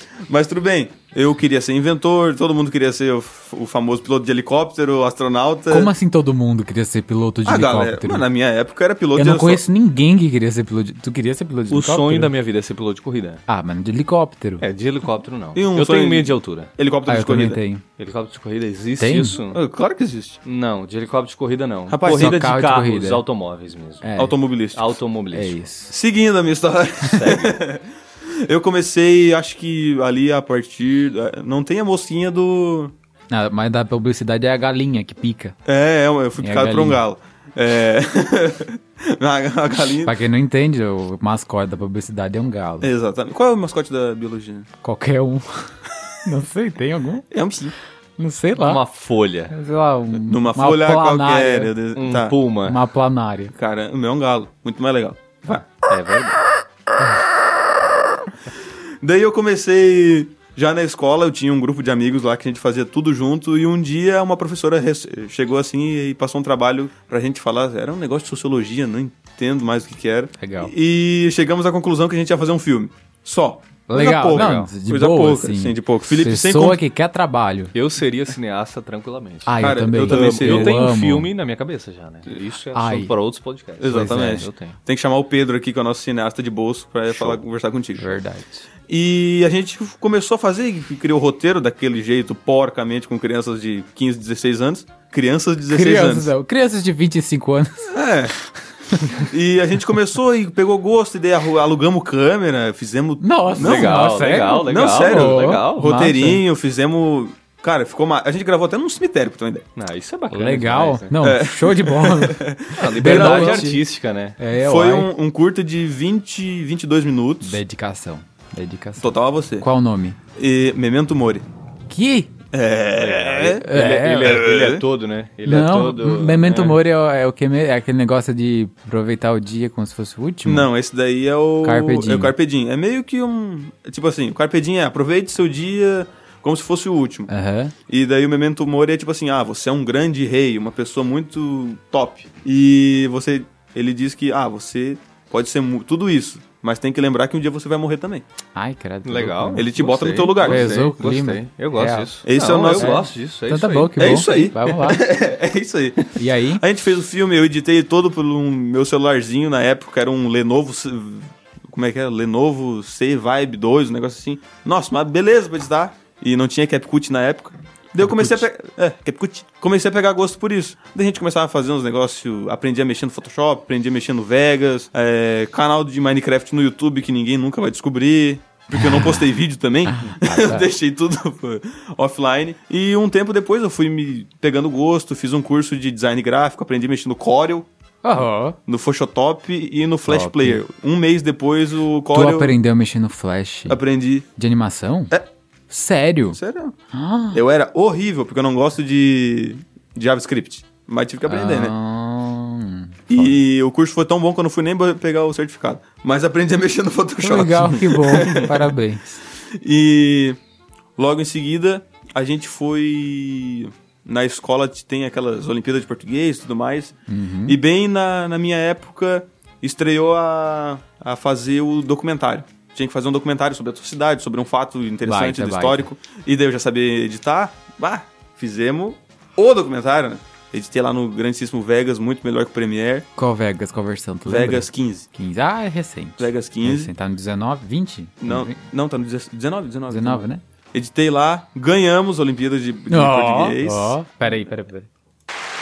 Mas tudo bem, eu queria ser inventor, todo mundo queria ser o, f- o famoso piloto de helicóptero, astronauta. Como assim todo mundo queria ser piloto de É. Ah, galera, helicóptero? mano, na minha época eu era piloto eu de não só- conheço ninguém que queria ser piloto de... Tu queria ser piloto de O helicóptero? sonho da minha vida é ser piloto de corrida. Ah, mano, de helicóptero. É, de helicóptero não. E um eu sonho de- tenho medo de altura. Helicóptero ah, de eu também corrida. tenho. Helicóptero de corrida existe Tem? isso? Ah, Claro que existe. Não, de helicóptero de corrida não. Rapaz, corrida só de carro de carros, corrida. automóveis mesmo. É, Automobilista. é Automobilístico. isso. Seguindo a minha história. eu comecei, acho que ali a partir. é, Não tem a mocinha do. Ah, mas da publicidade é a galinha que pica. É, é, eu fui É a picado por um galinha. galo. É. a, a galinha. Pra quem não entende, o mascote da publicidade é um galo. Exatamente. Qual é o mascote da biologia? Qualquer um. não sei, tem algum? É um sim. Não sei lá. Uma folha, Sei lá, um, Numa uma folha planária. qualquer. eu des- um tá. puma. Uma planária. Cara, o meu é um galo. Muito mais legal. É verdade. Daí eu comecei já na escola, eu tinha um grupo de amigos lá que a gente fazia tudo junto e um dia uma professora res- chegou assim e passou um trabalho pra gente falar, era um negócio de sociologia, não entendo mais o que que era. Legal. E chegamos à conclusão que a gente ia fazer um filme. Só. Coisa Legal, pouca, não, de coisa boa, pouca, assim. de pouco. Felipe sem Pessoa com- que quer trabalho. Eu seria cineasta tranquilamente. Ah, Cara, eu também. eu também eu, seria. eu tenho um amo. filme na minha cabeça já, né? Isso é Ai. assunto para outros podcasts. Exatamente. Pois é, eu tenho. Tem que chamar o Pedro aqui, que é o nosso cineasta de bolso, pra falar, conversar contigo. Verdade. E a gente começou a fazer e criou o roteiro daquele jeito, porcamente, com crianças de 15, 16 anos. Crianças de 16 anos. Crianças, é, crianças de 25 anos. É. é. E a gente começou e pegou gosto, e daí arru- alugamos câmera, fizemos Nossa, Não, legal, nossa, é- legal, legal. Não, sério. oh, Legal. Massa. roteirinho, fizemos. Cara, ficou ma... A gente gravou até num cemitério, pra tu ter uma ideia. Ah, isso é bacana. Legal. demais, né? Não, show de bola. Ah, liberdade Verdade. artística, né? É, Foi uai. um, um curta de 20, 22 minutos. Dedicação. Dedicação. Total a você. Qual o nome? E Memento Mori. Que? É. Ele, É. ele é, ele é todo, né? Ele é não, todo. Memento né? Mori é, o- é o que me- é aquele negócio de aproveitar o dia como se fosse o último. Não, esse daí é o. Carpe Diem. É o Carpedinho. É meio que um. é Tipo assim, o Carpedinho é aproveite seu dia como se fosse o último. Aham. E daí o Memento Mori é tipo assim, ah, você é um grande rei, uma pessoa muito top. E você, ele diz que, ah, você pode ser mu- tudo isso, mas tem que lembrar que um dia você vai morrer também. Ai, credo. que Legal. loucura. Ele te bota no Gostei, teu lugar. Gostei, Pesou o clima. gostei. Eu gosto Real. disso. Esse é o Não, nosso- Eu gosto disso. É Então isso tá aí. bom, que É bom. isso aí. Vamos lá. é isso aí. E aí? A gente fez o filme, eu editei todo pelo um- meu celularzinho na época, era um Lenovo. C- Como é que é? Lenovo C Vibe 2, um negócio assim. Nossa, mas beleza pra editar. E não tinha CapCut na época. Daí eu comecei a pegar. É, CapCut. Comecei a pegar gosto por isso. Daí a gente começava a fazer uns negócios. Aprendi a mexer no Photoshop, aprendi a mexer no Vegas. é, canal de Minecraft no YouTube que ninguém nunca vai descobrir. Porque eu não postei vídeo também. Ah, tá, eu deixei tudo offline. E um tempo depois eu fui me pegando gosto, fiz um curso de design gráfico, aprendi a mexer no Corel, Aham. no Photoshop e no Flash Top. Player. Um mês depois o Tu Corel aprendeu a mexer no Flash aprendi. de animação? É. Sério? Sério? Ah. Eu era horrível, porque eu não gosto de de JavaScript. Mas tive que aprender, né? Ah, E o curso foi tão bom que eu não fui nem pegar o certificado. Mas aprendi a mexer no Que Photoshop. legal, que bom. Parabéns. E logo em seguida, a gente foi. Na escola te- tem aquelas Olimpíadas de Português e tudo mais. Uhum. E bem na, na minha época, estreou a, a fazer o documentário. Tinha que fazer um documentário sobre a tua cidade, sobre um fato interessante Baita, do baita. histórico. E daí eu já sabia editar. Bah, fizemos o documentário, né? Editei lá no grandíssimo Vegas, muito melhor que o Premiere. Qual Vegas? Qual versão? Tu lembra? Vegas 15. 15. Ah, é recente. Vegas 15. Recente, tá no 19? 20? Não, não, tá no 19, 19. 19, né? Editei lá, ganhamos a Olimpíada de, de Português. ó. Peraí, peraí, peraí.